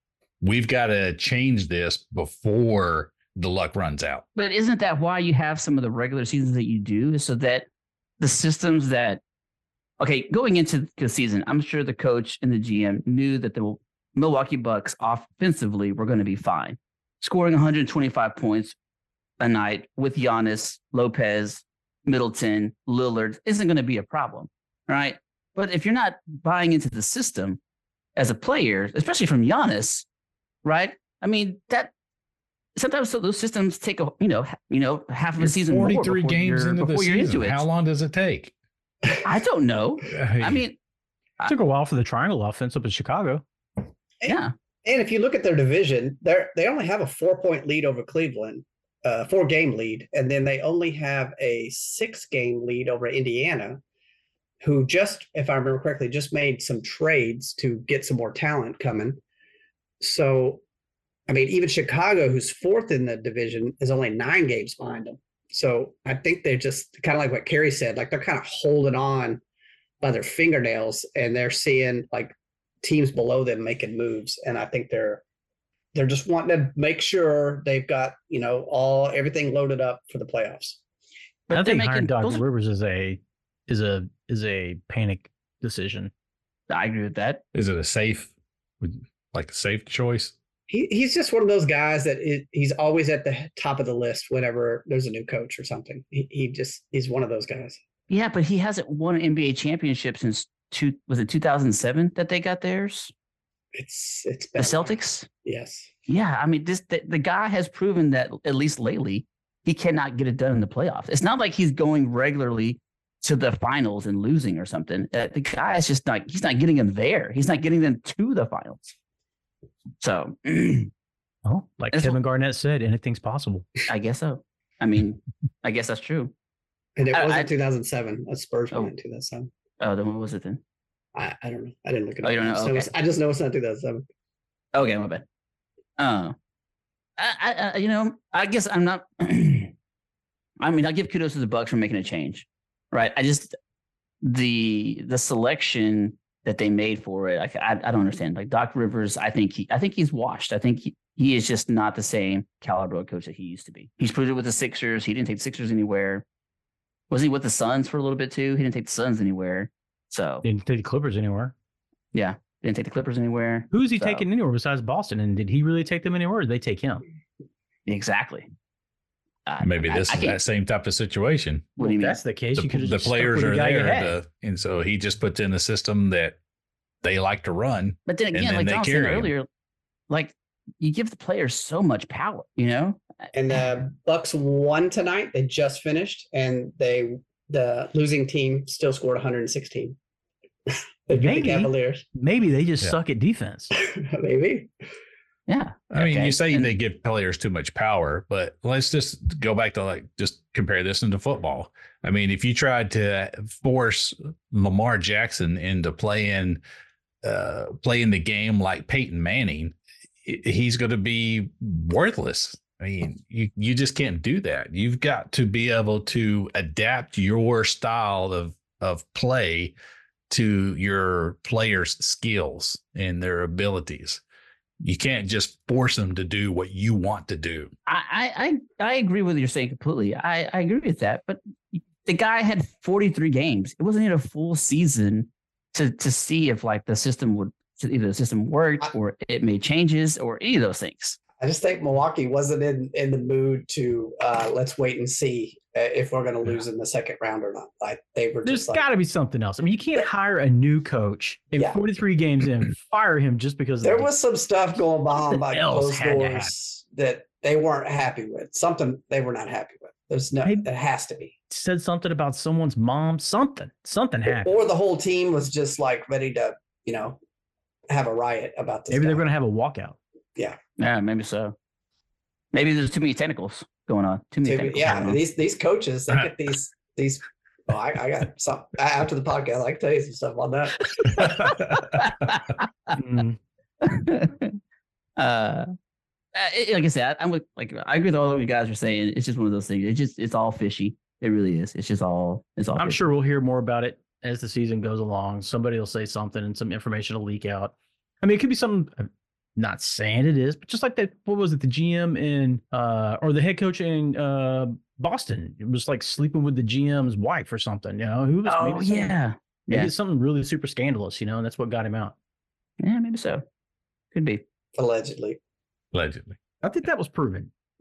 we've got to change this before the luck runs out. But isn't that why you have some of the regular seasons that you do? So that the systems that, okay, going into the season, I'm sure the coach and the GM knew that the Milwaukee Bucks offensively were going to be fine, scoring 125 points a night with Giannis, Lopez, Middleton, Lillard isn't going to be a problem, right? But if you're not buying into the system as a player, especially from Giannis, right? I mean that sometimes so those systems take a you know ha- you know half of a season more 43 before games you're- into the before you're season. into it. How long does it take? I don't know. I mean, It took a while for the triangle offense up in Chicago. yeah, And if you look at their division, they are they only have a four point lead over Cleveland, uh, four game lead, and then they only have a six game lead over Indiana, who just, if I remember correctly, just made some trades to get some more talent coming. So, I mean, even Chicago, who's fourth in the division, is only nine games behind them. So I think they're just kind of like what Kerry said, like they're kind of holding on by their fingernails, and they're seeing like teams below them making moves and i think they're they're just wanting to make sure they've got you know all everything loaded up for the playoffs but I they're think hiring making Doc those are- Rivers is a is a is a panic decision. I agree with that. is it a safe, would- like a safe choice? he, he's just one of those guys that i- he's always at the top of the list whenever there's a new coach or something. He, he just he's one of those guys. Yeah, but he hasn't won an NBA championship since two was it 2007 that they got theirs? It's it's The been a while. Celtics? Yes, Yeah, I mean this the, the guy has proven that at least lately he cannot get it done in the playoffs. It's not like he's going regularly to the finals and losing or something. Uh, the guy is just not he's not getting them there. He's not getting them to the finals. So, I Oh, like That's Kevin Garnett said, anything's possible. guess so. I mean, I guess that's true. and it I- wasn't I- 2007. A Spurs Oh. won in 2007. Oh, then what was it then? I, I don't know. I didn't look it Oh, up. you don't know? I just Okay. it's- I just know it's not 2007. Okay, my bad. Uh, I, I, I, you know, I guess I'm not. I mean, I'll give kudos to the Bucks for making a change, right? I just the the selection that they made for it, like, I, I don't understand. Like Doc Rivers, I think he, I think he's washed. I think he, he is just not the same caliber of coach that he used to be. He's proved it with the Sixers. He didn't take the Sixers anywhere. Was he with the Suns for a little bit too? He didn't take the Suns anywhere. So Didn't take the Clippers anywhere. didn't take the Clippers anywhere. Who is he So- taking anywhere besides Boston? And did he really take them anywhere? Or did they take him? Exactly. Uh, Maybe I- this I is can't- that same type of situation. What Well, do you if mean? that's the case. The, you could the players are there, the, and so he just puts in a system that they like to run. But then And again, then like they John said carry 'em. earlier, like you give the players so much power, you know? And the Bucks won tonight. They just finished, and they the losing team still scored 116. they beat the Maybe. Cavaliers. Maybe they just Yeah. suck at defense. Maybe. Yeah. I mean, Okay. you say And- they give players too much power, but let's just go back to like just compare this into football. I mean, if you tried to force Lamar Jackson into playing uh playing the game like Peyton Manning, i- he's going to be worthless. I mean, you you just can't do that. You've got to be able to adapt your style of of play to your players' skills and their abilities. You can't just force them to do what you want to do. I, I I I agree with what you're saying completely. I, I agree with that. But the guy had 43 games. It wasn't even a full season to to see if like the system would to either the system worked or it made changes or any of those things. I just think Milwaukee wasn't in in the mood to uh, let's wait and see uh, if we're going to lose in the second round or not. Like they were There's just got like to be something else. I mean, you can't hire a new coach in Yeah. 43 games and fire him just because of there that. was some stuff going on Something by else closed had to happen. doors that they weren't happy with. Something they were not happy with. There's no. Maybe- It has to be. said something about someone's mom. Something, something happened. Or the whole team was just like ready to, you know, have a riot about this. Maybe they're guy. going to have a walkout. Yeah, maybe so. Maybe there's too many technicals going on. Too many Too- technicals. yeah, going on. these these coaches, they get these these. Oh, I, I got some I- after the podcast. I can tell you some stuff on that. Mm, uh, uh, it- like I said, I, I'm with, like I agree with all of you guys are saying. It's just one of those things. It's just it's all fishy. It really is. It's just all it's all. I'm fishy. sure we'll hear more about it as the season goes along. Somebody will say something, and some information will leak out. I mean, it could be something. I'm not saying it is, but just like that. What was it? The GM in uh, or the head coach in uh, Boston. It was like sleeping with the GM's wife or something. You know who was? Oh something- yeah, Maybe Yeah. it's something really super scandalous, you know, and that's what got him out. yeah, maybe so. Could be. Allegedly, Allegedly. I think that was proven.